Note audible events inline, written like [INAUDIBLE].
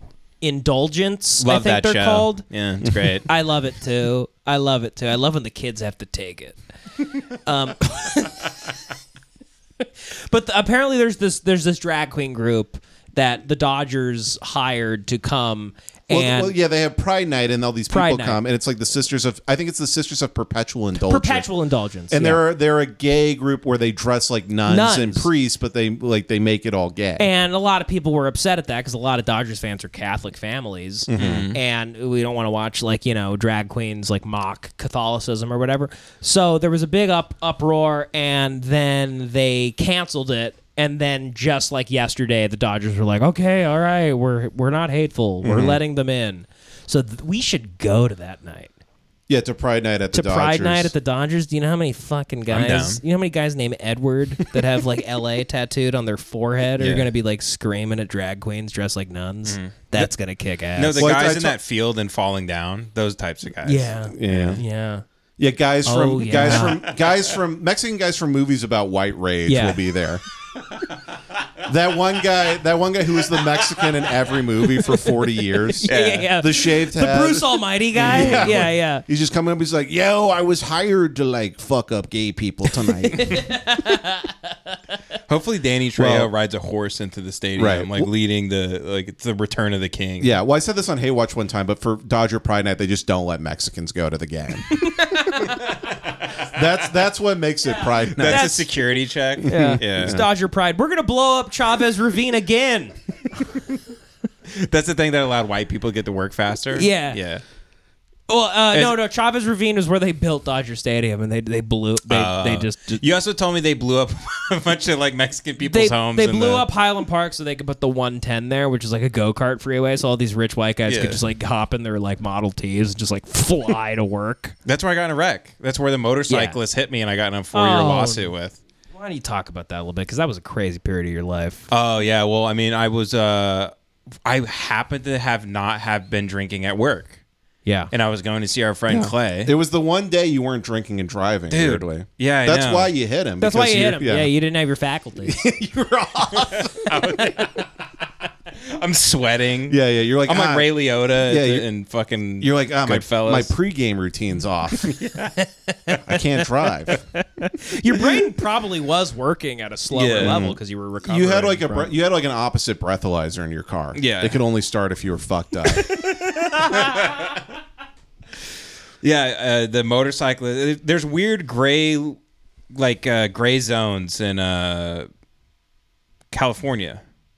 Indulgence. I Love think that they're show. called. Yeah, it's [LAUGHS] great. I love it too. I love it too. I love when the kids have to take it. Um, [LAUGHS] but the- apparently, there's this there's this drag queen group that the Dodgers hired to come Well, and well, yeah, they have Pride Night, and all these Pride people Night. come, and it's like the sisters of. I think it's the sisters of perpetual indulgence. perpetual indulgence. and yeah. they're they're a gay group where they dress like nuns, Nuns. and priests, but they like they make it all gay. And a lot of people were upset at that because a lot of Dodgers fans are Catholic families, and we don't want to watch like you know drag queens like mock Catholicism or whatever. So there was a big up uproar, and then they canceled it. And then just like yesterday, the Dodgers were like, "Okay, all right, we're we're not hateful. We're letting them in." So th- we should go to that night yeah, to Pride Night at to the Dodgers. Pride Night at the Dodgers. Do you know how many fucking guys? down. You know how many guys named Edward that have like L.A. tattooed on their forehead are Yeah. going to be like screaming at drag queens dressed like nuns? That's going to kick ass. No, the Well, I- guys I in ta- that field and falling down, those types of guys. yeah, yeah, yeah. yeah, guys from Oh, yeah. guys from guys from Mexican guys from movies about white rage Yeah. will be there. that one guy, that one guy who was the Mexican in every movie for forty years. [LAUGHS] Yeah, yeah, yeah. the shaved The head. Bruce [LAUGHS] Almighty guy. yeah, yeah. He's just coming up. He's like, "Yo, I was hired to like fuck up gay [LAUGHS] people tonight." Hopefully, Danny Trejo Well- rides a horse into the stadium, Right. like leading the like it's the return of the king. yeah. Well, I said this on Hey Watch one time, but for Dodger Pride Night, they just don't let Mexicans go to [LAUGHS] the game. that's that's what makes it Pride Night. that's, That's- a security check. Yeah. Yeah, It's Dodger Pride. We're gonna blow up Chavez Ravine again. that's the thing that allowed white people to get to work faster. Yeah. yeah. Well, uh, no, As- no. Chavez Ravine is where they built Dodger Stadium, and they they blew. They, Uh, they just, just You also told me they blew up [LAUGHS] a bunch of like Mexican people's they, homes. they in blew the- up Highland Park so they could put the 110 there, which is like a go kart freeway. So all these rich white guys could Yeah. just like hop in their like Model Ts and just like fly to work. That's where I got in a wreck. That's where the motorcyclist hit me, and I got in a four-year Oh. lawsuit with. [LAUGHS] Why don't you talk about that a little bit? Because that was a crazy period of your life. Oh yeah, well, I mean, I was uh, I happened to have not have been drinking at work, Yeah. and I was going to see our friend Clay. It was the one day you weren't drinking and driving. Dude. weirdly. Yeah, I that's know. why you hit him. That's why because you hit you're- him. Yeah. you didn't have your faculty. [LAUGHS] I'm sweating. yeah, yeah. You're like, I'm ah, like Ray Liotta Yeah, and- you're- and fucking. You're like, ah, my Goodfellas. my pregame routine's [LAUGHS] off. I can't drive. your brain probably was working at a slower Yeah. level because you were recovering. You had like a from- bre- you had like an opposite breathalyzer in your car. Yeah. it could only start if you were [LAUGHS] fucked up. Yeah, uh, the motorcyclist. There's weird gray, like uh, gray zones in uh, California